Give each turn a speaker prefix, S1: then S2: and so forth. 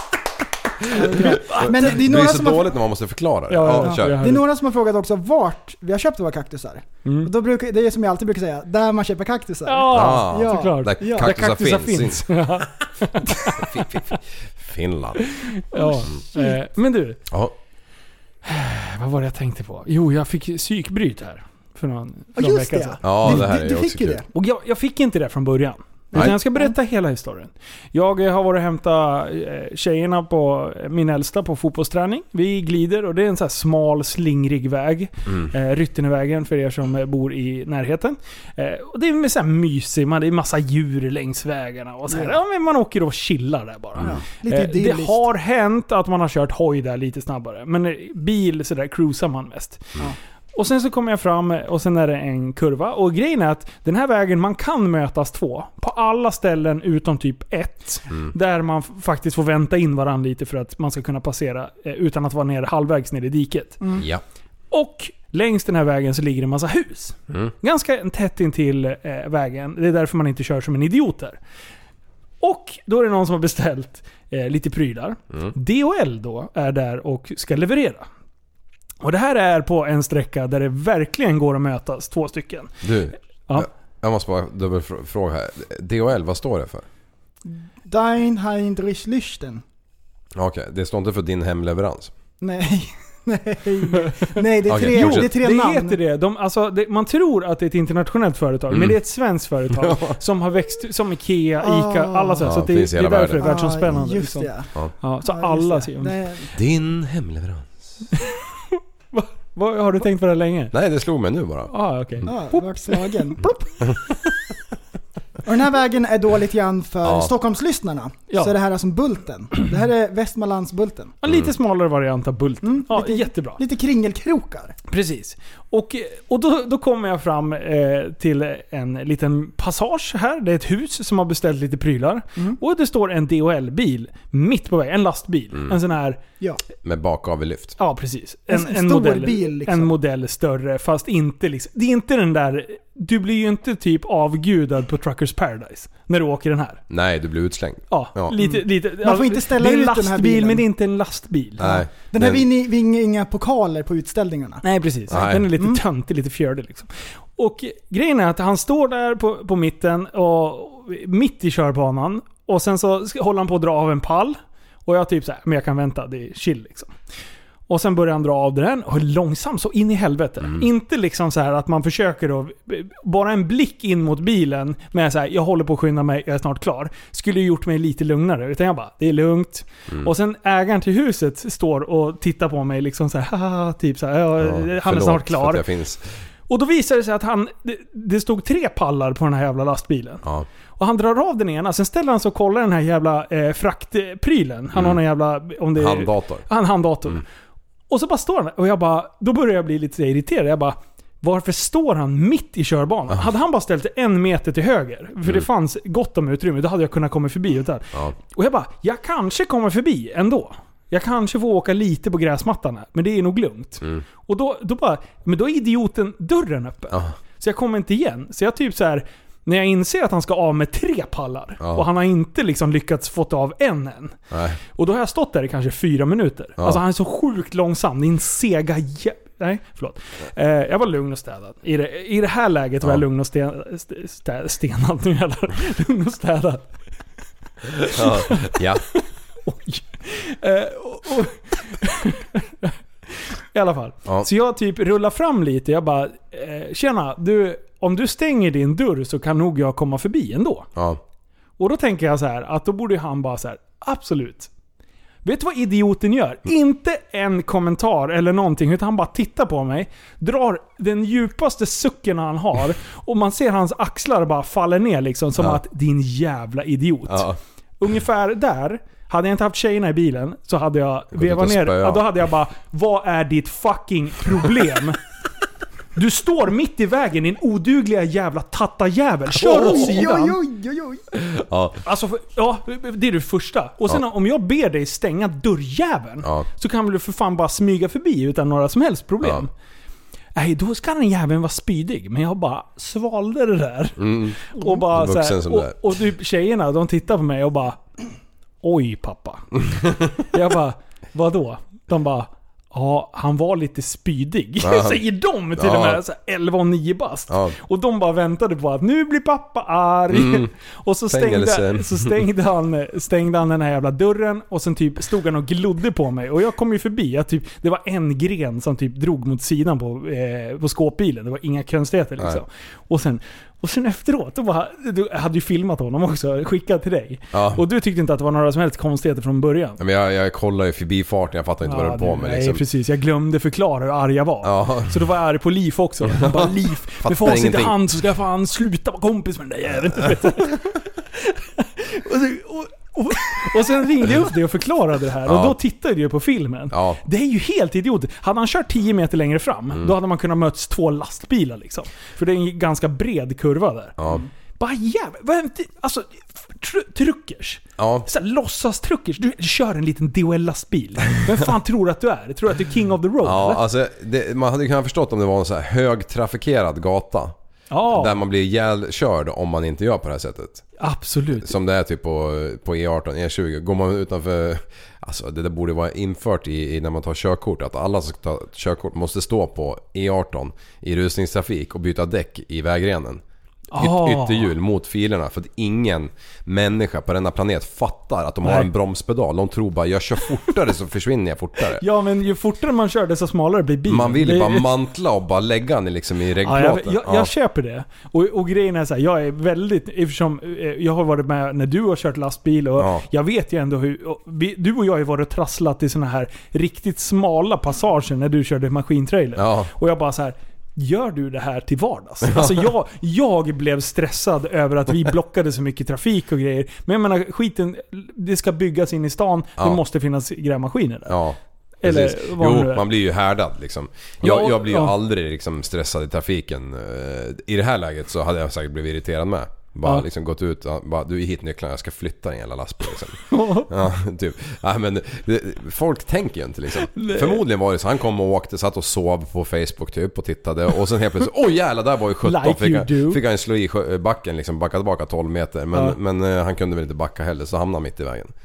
S1: Men eh, det är
S2: Det är
S1: några
S2: så
S1: som har,
S2: dåligt när man måste förklara det.
S3: Ja,
S2: Ja,
S3: ja,
S2: kör.
S3: ja.
S1: det är några som har frågat också vart vi har köpt våra kaktusar.
S3: Mm.
S1: Och då brukar, det är som jag alltid brukar säga, där man köper kaktusar.
S3: Ja,
S2: Ja.
S3: såklart.
S2: Ah, Där
S1: Ja.
S3: Där
S2: kaktusar,
S3: kaktusar
S2: finns.
S3: finns.
S2: Fin- fin- fin- Finland.
S3: Ja.
S1: Mm.
S3: Eh, Men du,
S2: Ja.
S3: vad var det jag tänkte på? Jo, jag fick psykbryt här. För någon, för
S1: Ja,
S3: någon
S1: just
S3: vecka
S1: det
S3: sedan.
S2: Ja,
S1: Du-
S2: det här
S1: du,
S2: är
S1: du
S2: också
S1: fick ju
S2: kul.
S1: det.
S3: Och jag, jag fick inte det från början. Utan
S2: Nej.
S3: jag ska berätta hela historien. Jag eh, har varit och hämtat eh, tjejerna på, eh, min äldsta på fotbollsträning. Vi glider och det är en så här smal slingrig väg. Eh, Ryttenevägen för er som eh, bor i närheten. Eh, och det är så här mysig, man, det är massa djur längs vägarna. Och så här, ja.
S1: Ja.
S3: men man åker och chillar där bara.
S1: Lite
S3: Eh, det
S1: idylliskt.
S3: har hänt att man har kört hoj där lite snabbare. Men eh, bil sådär cruisar man mest.
S1: Mm.
S3: Och sen så kommer jag fram eh, och sen är det en kurva. Och grejen är att den här vägen, man kan mötas två. På alla ställen utom typ ett.
S1: Mm.
S3: Där man f- faktiskt får vänta in varandra lite för att man ska kunna passera eh, utan att vara ner halvvägs ner i diket.
S2: Ja.
S3: Och längs den här vägen så ligger det en massa hus.
S2: Mm.
S3: Ganska tätt intill eh, vägen. Det är därför man inte kör som en idiot där. Och då är det någon som har beställt eh, lite prylar.
S2: mm.
S3: DHL då är där och ska leverera. Och det här är på en sträcka där det verkligen går att mötas, två stycken.
S2: Du.
S3: Ja.
S2: jag- Jag måste bara dubbelfråga här. DHL, vad står det för?
S1: Dein Heinrich Lüchten.
S2: Okej, det står inte för din hemleverans?
S1: Nej, nej, nej. Det är
S2: Okej,
S1: tre,
S2: fortsätt.
S1: det är tre
S3: det
S1: namn.
S3: heter det. De, alltså, det. Man tror att det är ett internationellt företag,
S1: Mm.
S3: men det är ett svenskt företag som har växt som Ikea, Ica,
S1: Ah.
S3: alla så, här. så
S2: Ja,
S3: att det,
S2: finns i
S3: det är
S2: hela
S3: därför det är
S2: världen.
S3: världsomspännande.
S1: Ah, just
S3: liksom.
S1: det.
S3: Ja, så
S1: Ja, just
S3: alla
S1: det.
S3: ser
S1: Nej,
S2: Din hemleverans?
S3: Vad, Har du tänkt på det länge?
S2: Nej, det slog mig nu bara.
S3: Ah, okej.
S2: Mm.
S1: Ja, vart slagen. Plopp. Och den här vägen är då lite grann för
S2: Ja.
S1: Stockholmslyssnarna.
S3: Ja.
S1: Så är det här är som Bulten. Det här är Västmanlandsbulten.
S3: En lite smalare variant av Bulten.
S1: Mm,
S3: Mm. ja,
S1: lite-
S3: jättebra.
S1: Lite kringelkrokar.
S3: Precis. Och, eh, och då, då kommer jag fram eh, till en liten passage här. Det är ett hus som har beställt lite prylar.
S1: Mm.
S3: Och det står en DHL-bil mitt på vägen. En lastbil.
S2: Mm.
S3: En sån här...
S1: Ja.
S2: Med bakavellyft.
S3: Ja, precis.
S1: En stor bil, liksom.
S3: En modell större, fast inte liksom... Det är inte den där... Du blir ju inte typ avgudad på Truckers Paradise när du åker den här.
S2: Nej, du blir utslängd.
S3: Ja,
S2: Ja. Mm.
S3: lite... lite alltså,
S1: får inte ställa
S3: Det är en
S1: ut den här
S3: lastbil,
S1: bilen.
S3: men det är inte en lastbil.
S2: Nej.
S1: Den här
S2: Men-
S1: vinner vinner inga pokaler på utställningarna.
S3: Nej, precis.
S2: Nej.
S3: Den är lite töntig, lite fjördig liksom. Och grejen är att han står där på, på mitten, och, mitt i körbanan. Och sen så ska- håller han på att dra av en pall. Och jag typ så här, men jag kan vänta, det är chill liksom. Och sen börjar han dra av den och långsamt så in i helvete.
S2: Mm.
S3: Inte liksom så här att man försöker att... Bara en blick in mot bilen med så här, jag håller på att skynda mig, jag är snart klar. Skulle ju gjort mig lite lugnare. Utan jag bara, det är lugnt.
S2: Mm.
S3: Och sen ägaren till huset står och tittar på mig liksom så här, "Haha", typ så här, "Ja,
S2: Ja,
S3: han är
S2: förlåt
S3: snart
S2: för att
S3: klar.
S2: Jag finns.
S3: Och då visar det sig att han, det, det stod tre pallar på den här jävla lastbilen.
S2: Ja.
S3: Och han drar av den ena, sen ställer han sig och kollar den här jävla eh, fraktprylen. Han
S2: Mm.
S3: har någon jävla... Om det är,
S2: Handdator.
S3: Han handdator.
S2: Mm.
S3: Och så bara står han där. och jag bara... Då börjar jag bli lite irriterad. Jag bara... Varför står han mitt i körbanan? Hade han bara ställt sig en meter till höger, för det fanns gott om utrymme, då hade jag kunnat komma förbi. Utan.
S2: Mm. Ja.
S3: Och jag bara, jag kanske kommer förbi ändå. Jag kanske får åka lite på gräsmattan här, men det är nog lugnt. Och då, då bara, men då är idioten dörren öppen.
S2: Mm. Ja.
S3: Så jag kommer inte igen. Så jag typ så här. När jag inser att han ska av med tre pallar
S2: Ja.
S3: och han har inte liksom lyckats fått av en än.
S2: Nej.
S3: Och då har jag stått där i kanske fyra minuter.
S2: Ja.
S3: Alltså han är så sjukt långsam. Det är en sega jä- Nej, förlåt. Eh, jag var lugn och städad. I det, i det här läget var
S2: Ja.
S3: jag lugn och sten, st- stä, stenad. Nu jävlar. lugn och städad.
S2: Ja. ja.
S3: Oj. Eh, och, och I alla fall.
S2: Ja.
S3: Så jag typ rullar fram lite. Jag bara, eh, tjena, du, om du stänger din dörr så kan nog jag komma förbi ändå.
S2: ja.
S3: Och då tänker jag så här, att då borde ju han bara så här, absolut. Vet du vad idioten gör? Inte en kommentar eller någonting, utan han bara tittar på mig, drar den djupaste sucken han har och man ser hans axlar bara faller ner liksom som
S2: Ja.
S3: att din jävla idiot.
S2: ja.
S3: Ungefär där, hade jag inte haft tjejerna i bilen så hade jag
S2: ut
S3: vevat
S2: och
S3: ner.
S2: spöat.
S3: Ja, då hade jag bara, vad är ditt fucking problem? Du står mitt i vägen din odugliga jävla tattarjävel. Kör åt sidan.
S1: Oj, oj, oj, oj.
S2: ja.
S3: Alltså, för, ja, det är det första. Och sen
S2: Ja.
S3: om jag ber dig stänga dörrjäveln,
S2: Ja.
S3: så kan väl du för fan bara smyga förbi utan några som helst problem. Nej, då ska den jäveln vara spydig. Men jag bara svalde det där. Och bara så
S2: Mm. Vuxen
S3: här,
S2: som
S3: och,
S2: du är.
S3: och typ tjejerna, de tittar på mig och bara Oj pappa. jag bara, vadå? De bara, ja han var lite spydig.
S2: Ja.
S3: Säger de till
S2: Ja.
S3: och med. Så här, 11 och 9 bast.
S2: Ja. Mm.
S3: Och de bara väntade på att nu blir pappa arg. Och så stängde,
S2: Fängelse.
S3: så stängde, han, stängde han den här jävla dörren och sen typ stod han och glodde på mig. Och jag kom ju förbi. Jag typ, det var en gren som typ drog mot sidan på, eh, på skåpbilen. Det var inga konstigheter liksom.
S2: Nej.
S3: Och sen, och sen efteråt, då bara, du jag hade ju filmat honom också, skickat till dig.
S2: Ja.
S3: Och du tyckte inte att det var några som helst konstigheter från början.
S2: Men jag, jag kollar ju förbi farten, jag fattar inte vad du höll på
S3: du,
S2: med
S3: Nej
S2: liksom.
S3: precis, jag glömde förklara hur arg jag var.
S2: Ja.
S3: Så då var jag arg på Liv också. Jag Bara, Liv, med facit i
S2: ingenting.
S3: hand så ska jag fan sluta vara kompis med den där jäveln. och, så- och, och, och sen ringde jag upp dig och förklarade det här och
S2: Ja.
S3: då tittade du på filmen.
S2: Ja. Mm.
S3: Det är ju helt idiotiskt. Hade han kört 10 meter längre fram, då hade man kunnat möts två lastbilar liksom. För det är en ganska bred kurva där.
S2: Ja.
S3: Bara jävlar, vad är det- alltså tr- truckers.
S2: Ja.
S3: Så här, Låtsas-truckers. Du kör en liten DHL-lastbil. Vem fan tror du att du är? Tror du att du är king of the road?
S2: Ja,
S3: eller?
S2: alltså, det, man hade ju kunnat förstått om det var en så här högtrafikerad gata.
S3: ja
S2: Där man blir ihjälkörd om man inte gör på det här sättet.
S3: absolut.
S2: Som det är typ på, på E18, E20. Går man utanför... Alltså det där borde vara infört i, i när man tar körkort. Att alla som tar körkort måste stå på E18 i rusningstrafik och byta däck i vägrenen. Yt,
S3: Ah.
S2: Ytterhjul mot filerna. För att ingen människa på denna planet fattar att de har
S3: Nej.
S2: en bromspedal. De tror bara jag kör fortare så försvinner jag fortare.
S3: Ja, men ju fortare man kör desto smalare blir bilen.
S2: Man vill
S3: Det-
S2: ju bara mantla och bara lägga den liksom i
S3: Ja,
S2: regplåten.
S3: jag, jag, jag köper det. Och, och grejen är så här, jag är väldigt... Eftersom eh, jag har varit med när du har kört lastbil och
S2: Ja.
S3: jag vet ju ändå hur... Och vi, du och jag har ju varit och trasslat i såna här riktigt smala passager när du körde maskintrailer.
S2: Ja.
S3: Och jag bara så här. Gör du det här till vardags? Alltså jag, jag blev stressad över att vi blockade så mycket trafik och grejer. Men jag menar skiten, det ska byggas in i stan.
S2: Ja.
S3: Det måste finnas grävmaskiner där.
S2: Ja.
S3: Eller
S2: Precis.
S3: vad det nu
S2: Jo,
S3: är.
S2: man blir ju härdad liksom.
S3: Ja, och-
S2: Jag, jag blir ju
S3: ja.
S2: aldrig liksom stressad i trafiken. Eh, I det här läget så hade jag säkert blivit irriterad med. Bara
S3: Ja.
S2: liksom gått ut och bara du hit nycklarna, jag ska flytta en jävla lastbil liksom. ja, typ. Nej men det, folk tänker ju inte liksom. Förmodligen var det så, han kom och åkte, satt och sov på Facebook typ och tittade och sen helt plötsligt, oj jävlar där var ju 17
S3: Like
S2: fick,
S3: you do.
S2: han, fick han slå i sjö- backen liksom, backa tillbaka 12 meter. Men,
S3: Ja.
S2: men eh, han kunde väl inte backa heller så hamnade han mitt i vägen.